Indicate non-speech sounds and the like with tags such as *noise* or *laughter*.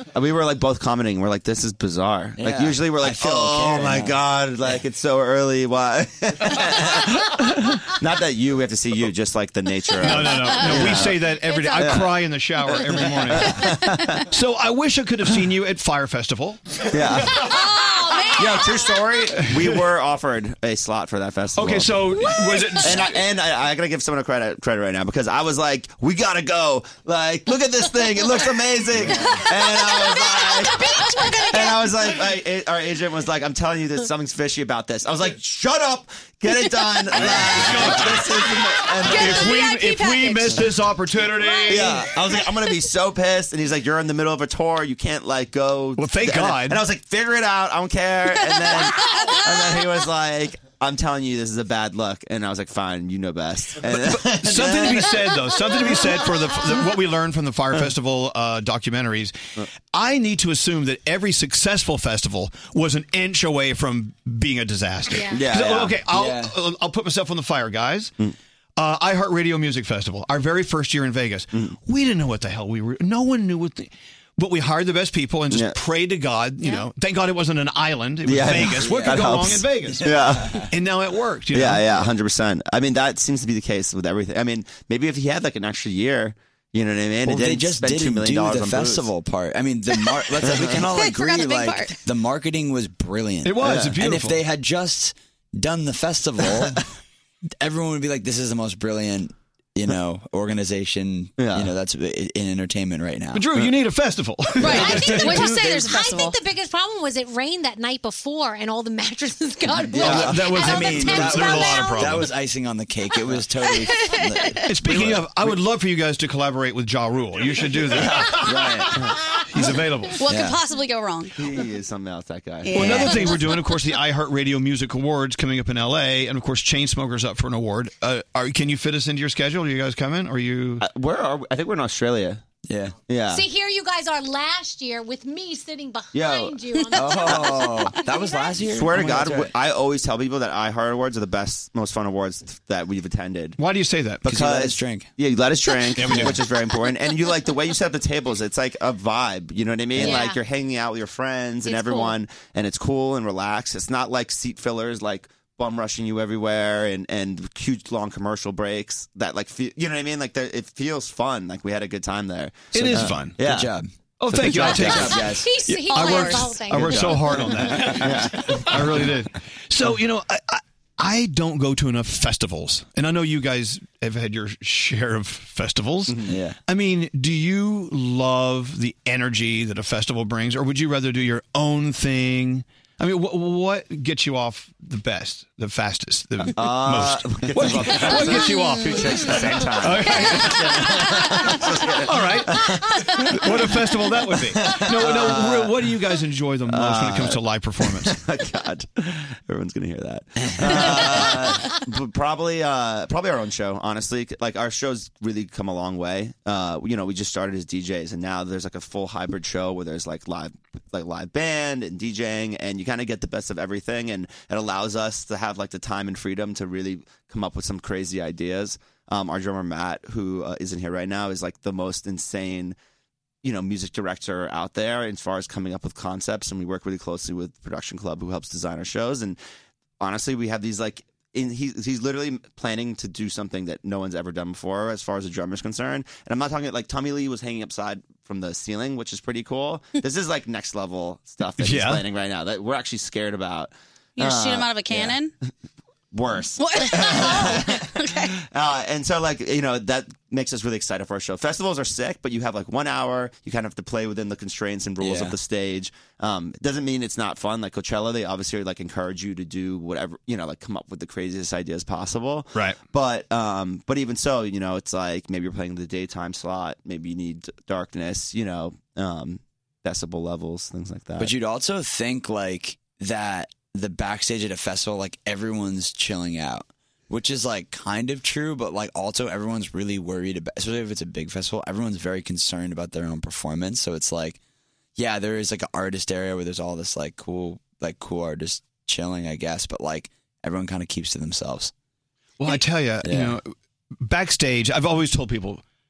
Uh, we were like both commenting. We're like, "This is bizarre." Like Yeah. usually we're like, "Oh my god!" Like it's so early. Why? *laughs* Not that you. We have to see you. Just like the nature. Of No, no, no. no we say that every day. I Yeah. cry in the shower every morning. so I wish I could have seen you at Fire Festival. Yeah. Yeah, true story. we were offered a slot for that festival. Okay, so was it? And I, and I, I gotta give someone a credit credit right now because I was like, we gotta go. Like, look at this thing; it looks *laughs* amazing. And I was like, and I was *laughs* like, I, it- our agent was like, I'm telling you that something's fishy about this. I was like, shut up, get it done. Like, this is and if we if we miss this opportunity, yeah, I was like, I'm gonna be so pissed. And he's like, you're in the middle of a tour, you can't like go. Well, thank God. And I was like, figure it out. I don't care. And then and then he was like. I'm telling you, this is a bad look. And I was like, fine, you *laughs* know best. And something to *laughs* be said though. Something to be said for the, the what we learned from the Fire Festival uh, documentaries. I need to assume that every successful festival was an inch away from being a disaster. Yeah. Yeah, 'Cause, yeah. Okay, I'll Yeah. uh, I'll put myself on the fire, guys. Mm. Uh, iHeart Radio Music Festival, our very first year in Vegas. Mm. We didn't know what the hell we were. No one knew what. The, but we hired the best people and just prayed to God. You know, thank God it wasn't an island. It was Yeah, I know. Vegas. What That could go helps. wrong in Vegas? Yeah. and now it worked. You know? yeah, yeah, hundred percent. I mean, that seems to be the case with everything. I mean, maybe if he had like an extra year, you know what I mean? Well, And didn't they just spend didn't two million do dollars the on festival part. I mean, the mar- let's we *laughs* can all I forgot agree the big like part. the marketing was brilliant. It was, it's And if beautiful. they had just done the festival, everyone would be like, "This is the most brilliant." You know, organization. You know, that's in entertainment right now. But Drew, you need a festival. I think the What'd you big- say? There's a I festival. think the biggest problem was it rained that night before, and all the *laughs* mattresses got Yeah, ruined. that was. And all I the mean, *laughs* that, tents fell was- down. That was icing on the cake. It was *laughs* totally. And speaking of, I would love for you guys to collaborate with Ja Rule. You should do *laughs* that. right. He's available. What could possibly go wrong? He is something else, that guy. Well, another thing we're doing, of course, the iHeartRadio Music Awards coming up in LA, and of course, Chainsmokers up for an award. Uh, are, can you fit us into your schedule? Are you guys coming? Are you? Uh, where are we? I think we're in Australia. Yeah. Yeah. See, here you guys are last year with me sitting behind you. On the oh, *laughs* that was last year. Swear to Oh, God, that's right. I always tell people that iHeart Awards are the best, most fun awards that we've attended. Why do you say that? Because you let us drink. Yeah, you let *laughs* us drink, Yeah, we do. which is very important. And you like the way you set up the tables. It's like a vibe. You know what I mean? Yeah. Like you're hanging out with your friends and It's everyone, and it's cool and relaxed. It's not like seat fillers, like bum rushing you everywhere, and and huge long commercial breaks. That like fe- you know what I mean? Like there- it feels fun. Like we had a good time there. It It is is fun. Yeah. Good job. Oh, thank you. I'll Good take job, it. *laughs* guys. He's- Yeah, he I liked worked- the whole thing. I worked so hard on *laughs* that. I really did. So you know, I, I I don't go to enough festivals, and I know you guys have had your share of festivals. *laughs* Yeah. I mean, do you love the energy that a festival brings, or would you rather do your own thing? I mean, what, what gets you off the best, the fastest, the Uh, most? what *laughs* gets what, us off the what fastest? gets you off? Two chicks at the *laughs* same time. *laughs* All right. What a festival that would be. No, Uh, no. real- what do you guys enjoy the most when it comes to live performance? *laughs* God, everyone's gonna hear that. *laughs* Uh, but probably, uh, probably our own show. Honestly, like our show's really come a long way. Uh, you know, we just started as DJs, and now there's like a full hybrid show where there's like live, like live band and DJing, and you kind of get the best of everything, and it allows us to have like the time and freedom to really come up with some crazy ideas. Um, our drummer Matt, who uh, isn't here right now, is like the most insane you know music director out there as far as coming up with concepts and we work really closely with production club who helps design our shows and honestly we have these like in, he, he's literally planning to do something that no one's ever done before as far as a drummer's concerned and i'm not talking like tommy lee was hanging upside from the ceiling which is pretty cool this is like next level stuff that he's Yeah. planning right now that we're actually scared about You gonna shoot him Uh, out of a cannon? worse okay. *laughs* uh, and so, like, you know, that makes us really excited for our show. Festivals are sick, but you have like one hour. You kind of have to play within the constraints and rules Yeah. of the stage. Um, it doesn't mean it's not fun. Like Coachella, they obviously like encourage you to do whatever, you know, like come up with the craziest ideas possible. Right. But, um, but even so, you know, it's like maybe you're playing the daytime slot. Maybe you need darkness, you know, um, decibel levels, things like that. But you'd also think like that the backstage at a festival, like everyone's chilling out, which is like kind of true, but like also everyone's really worried about, especially if it's a big festival, everyone's very concerned about their own performance. So it's like, yeah, there is like an artist area where there's all this like cool, like cool artists chilling, I guess, but like everyone kind of keeps to themselves. Well, I tell you, you Yeah. know, backstage, I've always told people,